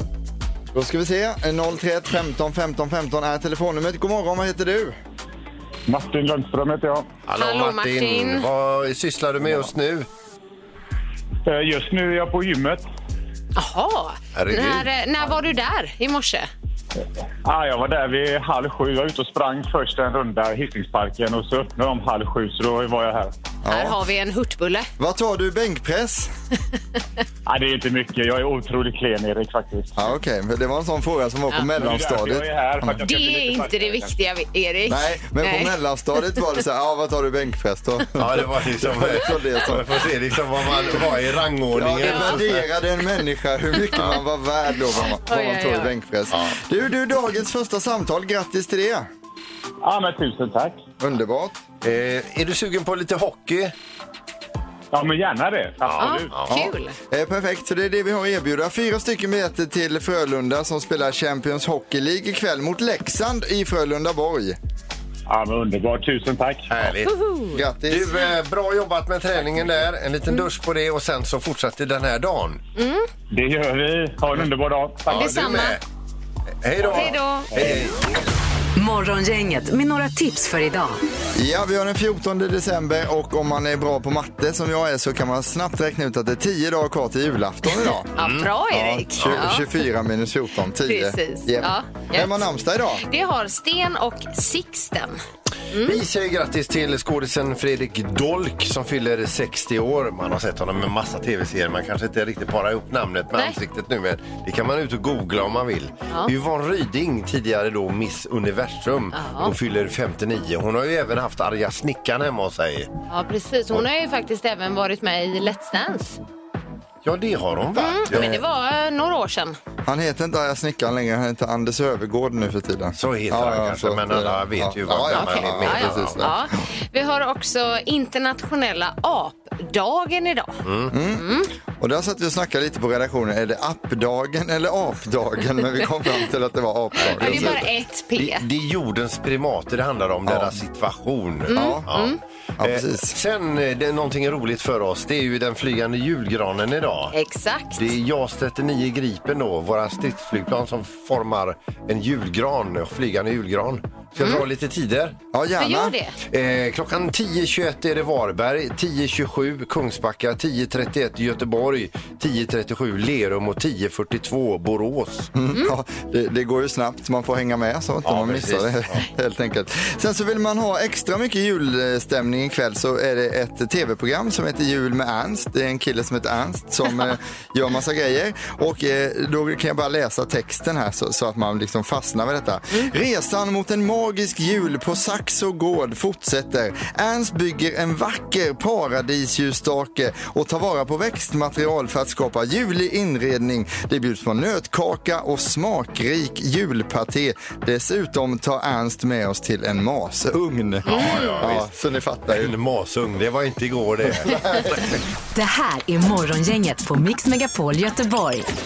Då ska vi se. Eh, 031 15 15 15 är telefonnumret. God morgon, vad heter du? Martin Lundström heter jag. Hallå, Hallå, Martin. Martin. Vad sysslar du med just nu? Eh, Just nu är jag på gymmet. Jaha, Herregud. när, eh, när var du där i morse? Ah, jag var där vid halv sju. Jag var ute och sprang först en runda i Hisingsparken och så öppnade de halv sju, så då var jag här. Här har vi en hurtbulle. Vad tar du? Bänkpress? Ah, det är inte mycket. Jag är otroligt klen, Erik, faktiskt. Ja, Okej, för det var en sån fråga som var på Ja. Men det är därför mellanstadiet. jag är här, för att jag Det ska bli är lite inte det viktiga, starkare. Erik. Nej, men på mellanstadiet var det så här, ja vad tar du bänkpress då? Ja, det var liksom... var det som- Man får se liksom vad man var i Ja, rangordningen. det värderade en människa hur mycket man var värd då, vad man, vad Oj, man oj, tog i oj. bänkpress. Du, du, dagens första samtal, grattis till det. Ja, men tusen tack. Underbart. Eh, är du sugen på lite hockey? Ja, men gärna det. Ja, Absolut. Kul. Eh, perfekt, så det är det vi har att erbjuda. Fyra stycken biljetter till Frölunda som spelar Champions Hockey League ikväll mot Leksand i Frölunda Borg. Ja, men underbart. Tusen tack. Härligt. Grattis. Du, eh, bra jobbat med träningen där. En liten Mm. dusch på det och sen så fortsätter den här dagen. Det gör vi. Ha en underbar dag. Tack. Ja, Detsamma. du med. Hej då. Hej då. Mm. Hej. Morgongänget med några tips för idag. Ja, vi har den 14 december och om man är bra på matte som jag är så kan man snabbt räkna ut att det är 10 dagar kvar till julafton idag. Ja, bra, Ja, Erik. 20, Ja. 24 minus 14, 10. Precis. Yep. Ja, Vem har namnsdag idag? Det har Sten och Sixten. Vi säger grattis till skådisen Fredrik Dolk som fyller 60 år. Man har sett honom i en massa tv-serier. Man kanske inte riktigt parar ihop namnet med Nej. ansiktet nu, men det kan man ut och googla om man vill. Ja. Yvonne Ryding, tidigare då Miss Universum, Ja. hon fyller 59. Hon har ju även haft arga snickaren hemma hos sig. Ja, precis. Hon har ju faktiskt även varit med i Let's Dance. Ja, det har hon varit. Mm, Men det var eh, några år sedan. Han heter inte Arga snickaren längre, han heter Anders Övergård nu för tiden. Så heter han kanske, så- men alla vet ju vad ja, gammal ja, Okej. han är. ja, Ja, ja. precis. Ja. Vi har också internationella apdagen idag. Mm. Och där satt vi och snackade lite på redaktionen, är det appdagen eller apdagen? Men vi kom fram till att det var apdagen. Ja, det är bara ett P. Det, det är jordens primater det handlar om, deras situation. Mm, Ja. Ja, precis. Eh, sen eh, det är någonting roligt för oss, det är ju den flygande julgranen idag. Exakt. Det är JAS 39 Gripen då, våra stridsflygplan som formar en julgran, flygande julgran. Ska jag dra lite tider? Ja, Vi gärna. gör det. Eh, klockan 10.21 är det Varberg, 10.27 Kungsbacka, 10.31 Göteborg, 10.37 Lerum och 10.42 Borås. Mm. Ja, det, det går ju snabbt, man får hänga med så att Ja, man missar precis. det helt enkelt. Sen så vill man ha extra mycket julstämning ikväll så är det ett tv-program som heter Jul med Ernst. Det är en kille som heter Ernst som eh, gör massa grejer. Och eh, då kan jag bara läsa texten här så, så att man liksom fastnar vid detta. Mm. Resan mot en magisk jul på Saxo gård fortsätter. Ernst bygger en vacker paradisljusstake och tar vara på växtmaterial för att skapa julig inredning. Det bjuds på nötkaka och smakrik julpaté. Dessutom tar Ernst med oss till en masugn. Ja, så ni fattar ju. En masugn, det var inte igår det. Det här är Morgongänget på Mix Megapol Göteborg.